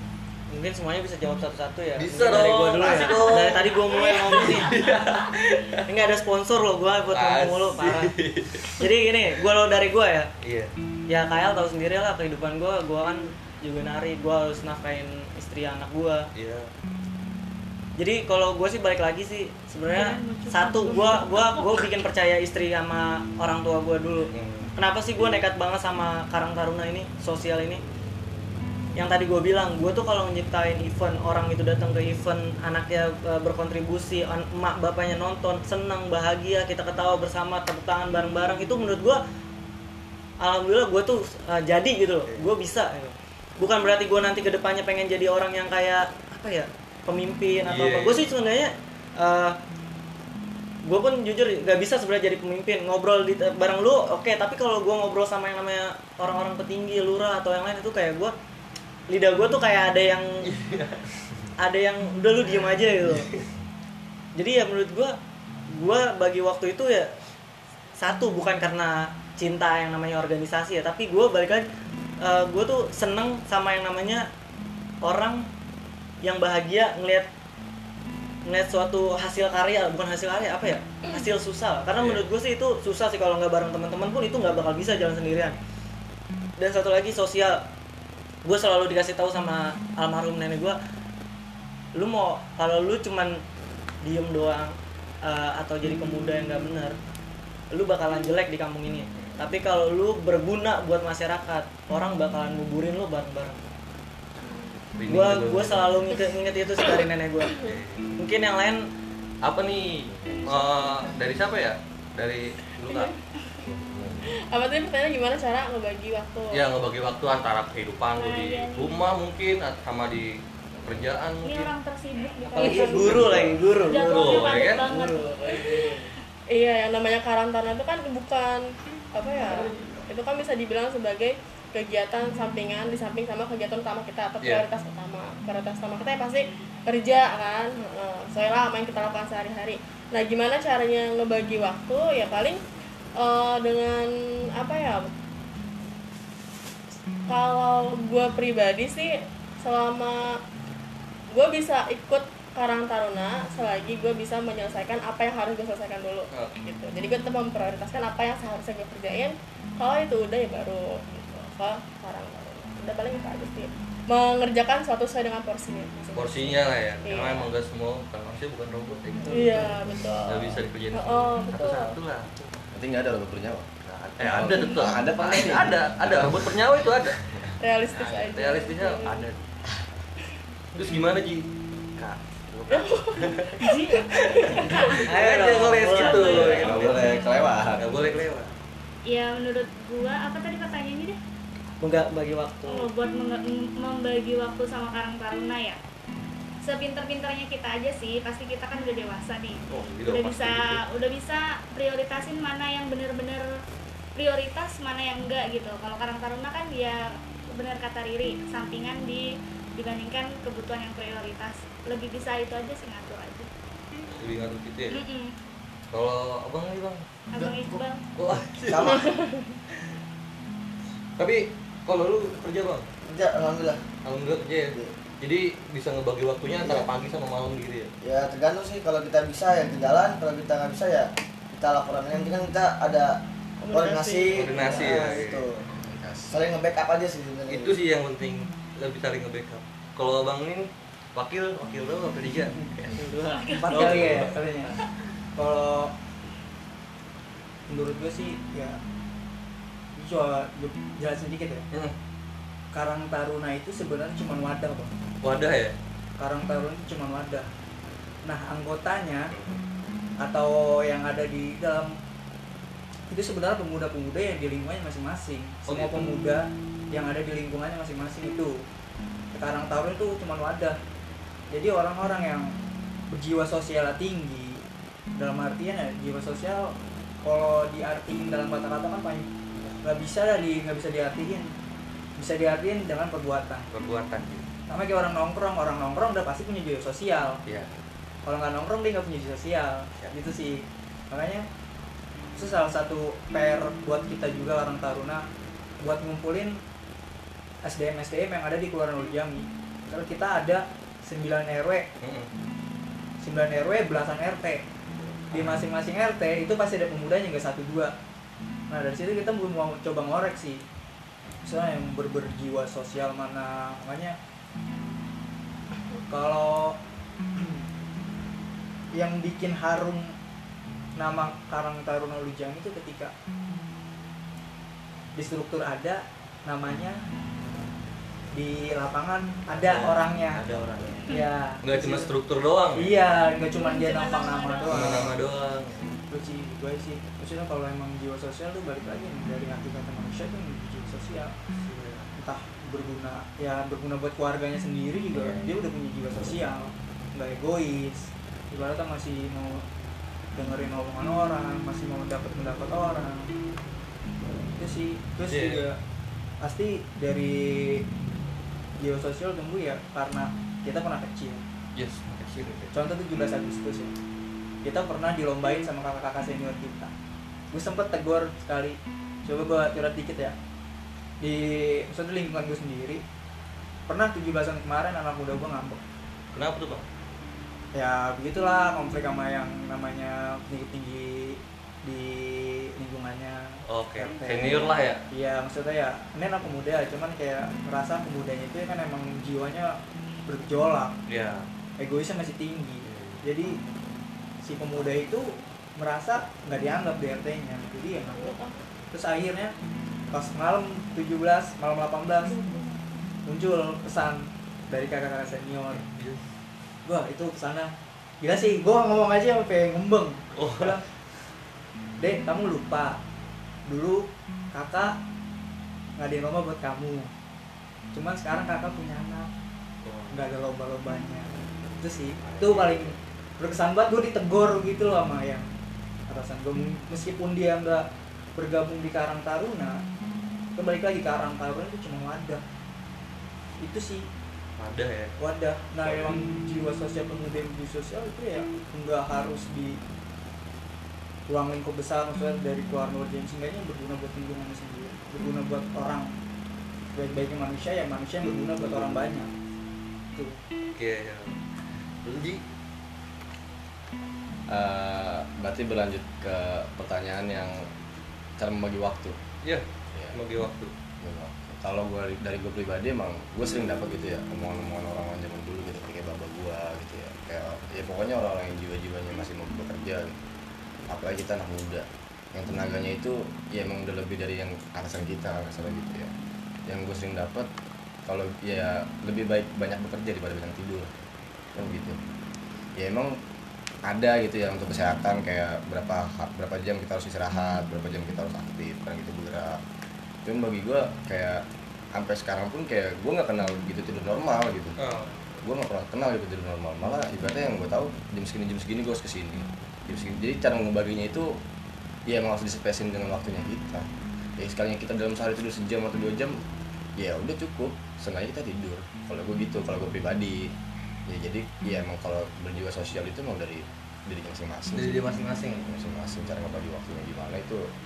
Mungkin semuanya bisa jawab satu-satu ya. Bisa Mungkin dari gua dulu ya. dong. Dari tadi gua mulai ngomong nih. Ini nggak ada sponsor loh gua buat ngomong mulu parah. Jadi gini, gua lo dari gua ya. iya Ya Kayal tahu sendiri lah kehidupan gua, gua kan juga nari, gua harus nafkain istri anak gua. iya Jadi kalau gua sih balik lagi sih sebenarnya satu gua gua gua bikin percaya istri sama orang tua gua dulu. Hmm. Kenapa sih gue nekat banget sama Karang Taruna ini, sosial ini? Yang tadi gue bilang, gue tuh kalau nyiptain event, orang itu datang ke event, anaknya e, berkontribusi, emak bapaknya nonton, senang, bahagia, kita ketawa bersama, tepuk tangan bareng-bareng, itu menurut gue, alhamdulillah gue tuh e, jadi gitu loh, gue bisa. gitu. Bukan berarti gue nanti ke depannya pengen jadi orang yang kayak apa ya, pemimpin atau Iya, apa. iya. Gue sih sebenarnya eh, gue pun jujur gak bisa sebenarnya jadi pemimpin ngobrol di bareng lu oke tapi kalau gue ngobrol sama yang namanya orang-orang petinggi lurah atau yang lain itu kayak gue lidah gue tuh kayak ada yang ada yang udah lu diem aja gitu. Jadi ya menurut gue gue bagi waktu itu ya satu bukan karena cinta yang namanya organisasi ya tapi gue balik lagi gue tuh seneng sama yang namanya orang yang bahagia ngelihat ngeliat suatu hasil karya bukan hasil karya apa ya? Hasil susah. Karena Iya. menurut gue sih itu susah sih kalau nggak bareng teman-teman pun itu nggak bakal bisa jalan sendirian. Dan satu lagi sosial gue selalu dikasih tahu sama almarhum nenek gue lu mau kalau lu cuman diem doang eh, atau jadi pemuda yang nggak bener lu bakalan jelek di kampung ini. Tapi kalau lu berguna buat masyarakat orang bakalan nguburin lu bareng-bareng. Gue gue selalu nginget, nginget itu sih dari nenek gue mungkin yang lain apa nih eh, dari siapa ya? Dari lu kak apa tadi pertanyaan gimana cara ngebagi waktu? Ya ngebagi waktu antara kehidupan lu di Nah, iya. nih. rumah mungkin sama di kerjaan Ini mungkin. orang tersibuk di apalagi kampung. guru lagi guru Guru, ya kan? iya yang namanya karantina itu kan bukan apa ya itu kan bisa dibilang sebagai kegiatan sampingan di samping sama kegiatan utama kita atau Iya. prioritas utama. Prioritas utama kita yang pasti kerja kan? Heeh, sesuai lah yang kita lakukan sehari-hari. Nah gimana caranya ngebagi waktu? Ya paling eh, dengan apa ya? Kalau gue pribadi sih selama gue bisa ikut Karang Taruna selagi gue bisa menyelesaikan apa yang harus gue selesaikan dulu Oke. gitu. Jadi gue tetap memprioritaskan apa yang seharusnya gue kerjain kalau itu udah ya baru gitu ke Karang Taruna. Udah paling itu aja sih. Mengerjakan suatu sesuai dengan porsinya. Porsinya lah ya. Iya. karena emang gak semua kan manusia bukan robot ya. Gitu iya betul. Nggak bisa dikerjain. Oh, oh, betul. satu-satu lah Nanti nggak ada robot bernyawa. eh ada tetap Ada pasti. ada. Ada. Robot bernyawa itu ada. Realistis aja. Realistisnya Hmm. ada. Terus gimana Ji? Kak Ayo aja ngeles boleh. gitu Nggak boleh. kelewat. nggak boleh kelewat. Ya menurut gua apa tadi pertanyaannya deh? Enggak bagi waktu. oh, buat membagi waktu sama Karang Taruna ya sepinter-pinternya kita aja sih pasti kita kan udah dewasa nih. Oh gitu udah pasti bisa udah bisa prioritasin mana yang bener-bener prioritas mana yang enggak gitu. Kalau Karang Taruna kan dia bener kata Riri sampingan di dibandingkan kebutuhan yang prioritas. Lebih bisa itu aja sih ngatur aja. Gitu. lebih ngatur gitu ya? Mm-mm. kalau abang nih bang? Abang Iqbal Wah, sama. Tapi kalau lu kerja bang? Kerja alhamdulillah. Alhamdulillah kerja ya jadi bisa ngebagi waktunya antara pagi sama malam gitu ya? Ya tergantung sih. Kalau kita bisa ya ke jalan kalau kita nggak bisa ya kita laporan. Yang penting kan kita ada koordinasi. Koordinasi, ya, iya. gitu. Saling nge-backup aja sih sebenarnya. Itu sih yang penting lebih saling nge-backup. Kalau abang ini wakil wakil lo wakil tiga. Empat kali ya kalinya kalau menurut gue sih ya coba jelasin sedikit ya. Hmm, Karang Taruna itu sebenarnya cuma wadah bang wadah ya? Karang Taruna itu cuma wadah. Nah anggotanya atau yang ada di dalam itu sebenarnya pemuda-pemuda yang di lingkungannya masing-masing. Oh, semua gitu. pemuda yang ada di lingkungannya masing-masing itu. Karang Taruna itu cuma wadah. Jadi orang-orang yang berjiwa sosial tinggi dalam artian ya jiwa sosial kalau diartiin dalam kata-kata kan paling nggak bisa lah di nggak bisa diartiin bisa diartiin dengan perbuatan. Perbuatan sama kayak orang nongkrong orang nongkrong udah pasti punya jiwa sosial. Ya kalau nggak nongkrong dia nggak punya jiwa sosial. Ya. gitu sih. Makanya itu salah satu PR buat kita juga orang taruna buat ngumpulin SDM SDM yang ada di Kelurahan Ulu Jami kalau kita ada 9 RW Hmm, 9 RW belasan RT di masing-masing RT itu pasti ada pemudanya nggak satu dua. Nah dari situ kita mau coba ngorek sih misalnya yang ber berjiwa sosial mana makanya kalau yang bikin harum nama Karang Taruna Lujang itu ketika di struktur ada namanya di lapangan ada Ya, orangnya Ada orangnya. ya nggak cuma struktur doang Iya, nggak cuma dia nampang nama nama doang. cuma nama doang sih, gue sih. Maksudnya kalau emang jiwa sosial tuh balik lagi dari arti kata manusia tuh sosial. Entah berguna, ya berguna buat keluarganya sendiri juga. Iya. Dia udah punya jiwa sosial, nggak egois. Ibaratnya masih mau dengerin omongan orang, masih mau dapat pendapat orang. Itu sih, terus Iya. juga pasti dari jiwa sosial tumbuh ya karena kita pernah kecil yes kecil ya. contoh 17 Agustus ya kita pernah dilombain sama kakak-kakak senior kita gue sempet tegur sekali coba gue curhat dikit ya di maksudnya lingkungan gue sendiri pernah 17-an kemarin anak muda gue ngambek. Kenapa tuh bang ya begitulah konflik sama yang namanya tinggi-tinggi di lingkungannya. Oke RT. senior lah ya? Iya maksudnya ya ini anak pemuda cuman kayak merasa pemudanya itu kan emang jiwanya bergejolak. Ya egoisnya masih tinggi. Jadi si pemuda itu merasa nggak dianggap di RT-nya jadi ya terus akhirnya pas malam 17 malam 18 muncul pesan dari kakak-kakak senior. Gua itu ke sana gila sih gua ngomong aja sampai ngembeng. Oh. Gua bilang dek kamu lupa. Dulu kakak ngadain lomba buat kamu. Cuman sekarang kakak punya anak. Nggak ada lomba-lombanya. Itu sih itu paling berkesan banget. Gue ditegur gitu loh sama yang atasan gue meskipun dia nggak bergabung di Karang Taruna itu balik lagi Karang Taruna itu cuma wadah. Itu sih. Ada ya? Wadah. Nah memang jiwa sosial pemuda yang di sosial itu ya nggak harus di ruang lingkup besar maksudnya dari keluarga yang seenggaknya berguna buat lingkungannya sendiri. Berguna buat orang. Baik-baiknya manusia ya manusia yang berguna buat orang banyak. Itu oke ya. Terus, Ji Eh, berarti berlanjut ke pertanyaan yang cara membagi waktu. Ya Iya. Bagi waktu. Kalau gue dari gue pribadi emang gue sering dapat gitu ya omongan-omongan orang-orang zaman dulu gitu kayak bapak gue gitu ya. Kayak ya pokoknya orang-orang yang jiwa-jiwanya masih mau bekerja gitu. apalagi kita anak muda. Yang tenaganya itu ya emang udah lebih dari yang atasan kita misalnya gitu ya. Yang gue sering dapat kalau ya lebih baik banyak bekerja daripada banyak tidur. Kan gitu. Ya emang ada gitu ya untuk kesehatan kayak berapa berapa jam kita harus istirahat berapa jam kita harus aktif kan gitu bergerak cuman bagi gue kayak sampai sekarang pun kayak gue nggak kenal gitu tidur normal gitu. Oh, gue nggak pernah kenal gitu tidur normal. Malah ibaratnya yang gue tahu jam segini jam segini gue harus ke sini jam segini. Jadi cara ngebaginya itu ya emang harus disepesin dengan waktunya kita. Ya sekalinya kita dalam sehari tidur sejam atau dua jam ya udah cukup. Sengaja kita tidur. Kalau gue gitu kalau gue pribadi. Ya jadi ya emang kalau berjiwa sosial itu mau dari diri masing-masing. Dari dia masing-masing. Masing-masing cara ngebagi waktunya gimana itu